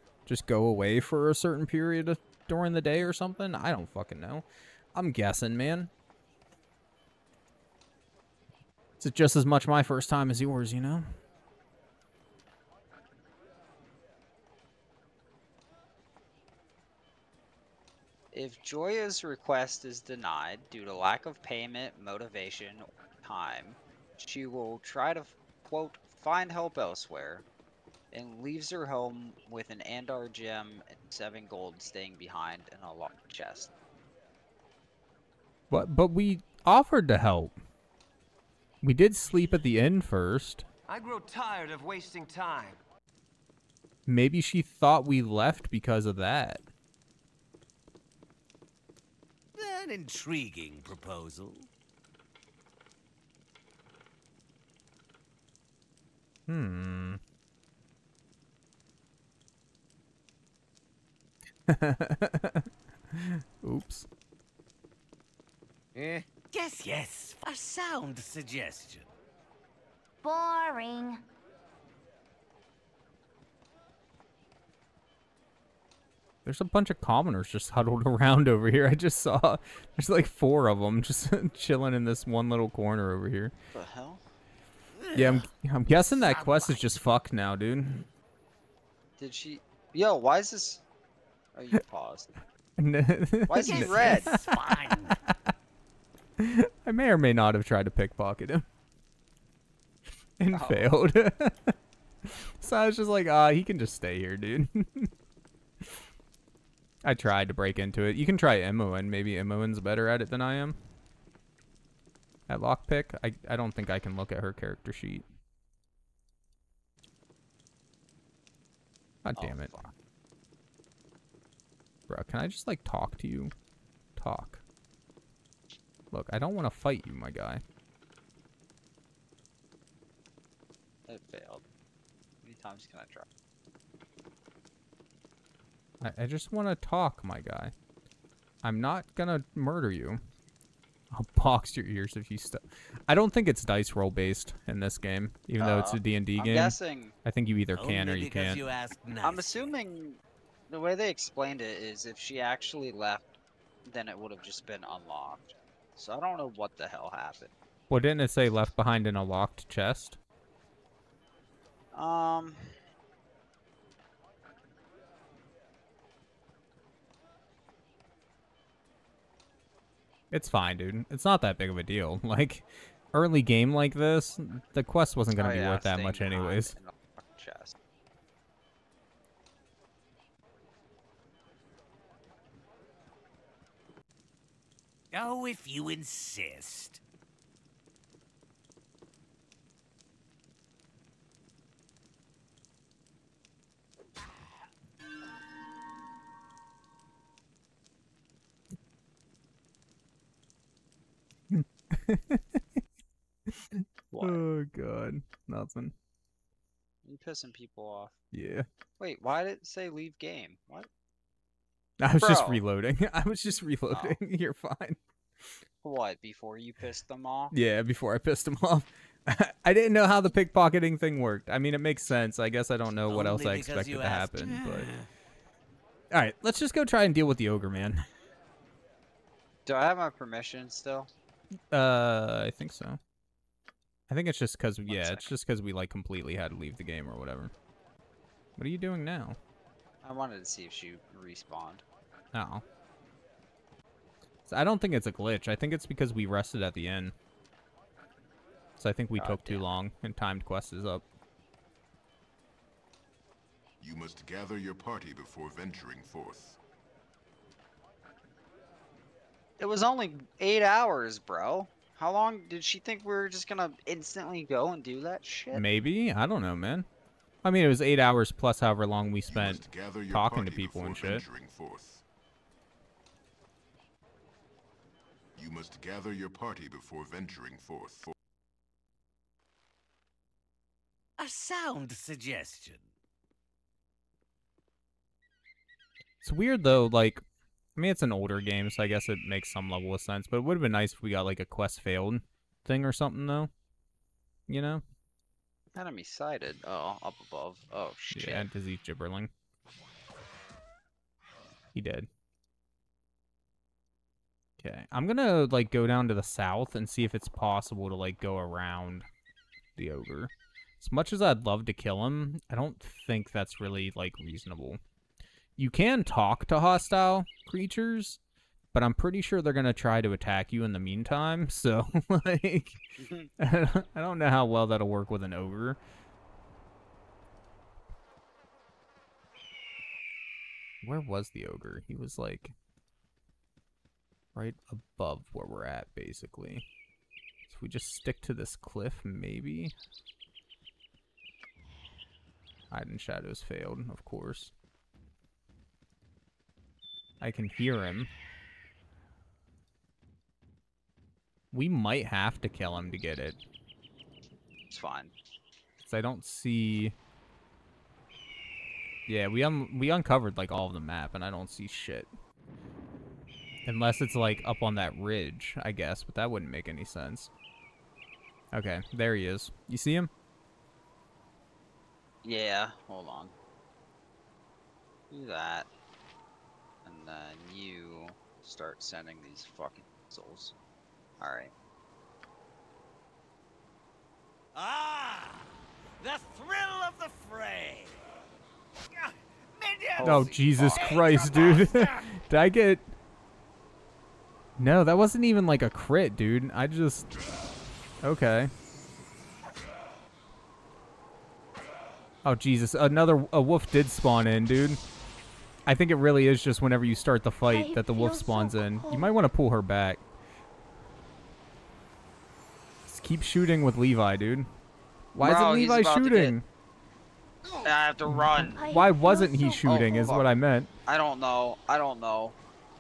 just go away for a certain period of during the day or something. I don't fucking know. I'm guessing, man. It's just as much my first time as yours, you know? If Joia's request is denied due to lack of payment, motivation, or time, she will try to, quote, find help elsewhere, and leaves her home with an Andar gem seven gold staying behind in a locked chest. But but we offered to help. We did sleep at the inn first. I grow tired of wasting time. Maybe she thought we left because of that. An intriguing proposal. Hmm. Oops. Eh? Yes, yes. A sound suggestion. Boring. There's a bunch of commoners just huddled around over here. I just saw there's like four of them just chilling in this one little corner over here. What The hell? Yeah, I'm I'm guessing that quest is just fucked now, dude. Did she? Yo, why is this? Oh, you paused. Why is he red? Fine. I may or may not have tried to pickpocket him. And Oh. failed. so I was just like, ah, he can just stay here, dude. I tried to break into it. You can try Imoen. Maybe Imoen's better at it than I am. At lockpick, I I don't think I can look at her character sheet. God damn it. Bro, can I just like talk to you? Talk. Look, I don't want to fight you, my guy. It failed. How many times can I try? I, I just want to talk, my guy. I'm not gonna murder you. I'll box your ears if you stop. I don't think it's dice roll based in this game, even though it's Uh, a D&D I'm game. guessing- I think you either can or you can't. you asked I'm assuming the way they explained it is if she actually left, then it would have just been unlocked. So I don't know what the hell happened. Well, didn't it say left behind in a locked chest? Um. It's fine, dude. It's not that big of a deal. Like, early game like this, the quest wasn't gonna oh, be yeah, worth that much anyways. in a locked chest. Oh, if you insist. Oh god, nothing. You pissing people off. Yeah. Wait, why did it say leave game? What? I was just reloading. I was just reloading. You're fine. What? Before you pissed them off? Yeah, before I pissed them off. I didn't know how the pickpocketing thing worked. I mean, it makes sense. I guess I don't know what else I expected to asked. happen, but all right, let's just go try and deal with the ogre man. Do I have my permission still? Uh, I think so. I think it's just because yeah, it's just because we like completely had to leave the game or whatever. What are you doing now? I wanted to see if she respawned. Oh. So I don't think it's a glitch. I think it's because we rested at the end. So I think we God took too long and timed quest is up. You must gather your party before venturing forth. It was only eight hours, bro. How long did she think we were just gonna instantly go and do that shit? Maybe I don't know, man. I mean, it was eight hours plus however long we spent Gather talking to people and shit. forth. You must gather your party before venturing forth. A sound suggestion. It's weird though. Like, I mean, it's an older game, so I guess it makes some level of sense. But it would have been nice if we got like a quest failed thing or something, though. You know? Enemy sighted. Oh, up above. Oh shit. Yeah, Dizzy Gibberling. He did. Okay, I'm gonna like go down to the south and see if it's possible to like go around the ogre. As much as I'd love to kill him, I don't think that's really like reasonable. You can talk to hostile creatures, but I'm pretty sure they're gonna try to attack you in the meantime. So like, I don't know how well that'll work with an ogre. Where was the ogre? He was like right above where we're at, basically. So if we just stick to this cliff, maybe. Hide in shadows failed, of course. I can hear him. We might have to kill him to get it. It's fine. Because I don't see... Yeah, we un we uncovered like all of the map, and I don't see shit. Unless it's like up on that ridge, I guess, but that wouldn't make any sense. Okay, there he is. You see him? Yeah, hold on. Do that. And then you start sending these fucking missiles. Alright. Ah! The thrill of the fray! Oh, Jesus Christ, dude. Did I get... No, that wasn't even like a crit, dude. I just... Okay. Oh, Jesus. Another a wolf did spawn in, dude. I think it really is just whenever you start the fight that the wolf spawns in. You might want to pull her back. Just keep shooting with Levi, dude. Why Bro, isn't Levi about to shooting? I have to run. Why wasn't he shooting Oh, is what I meant. I don't know. I don't know.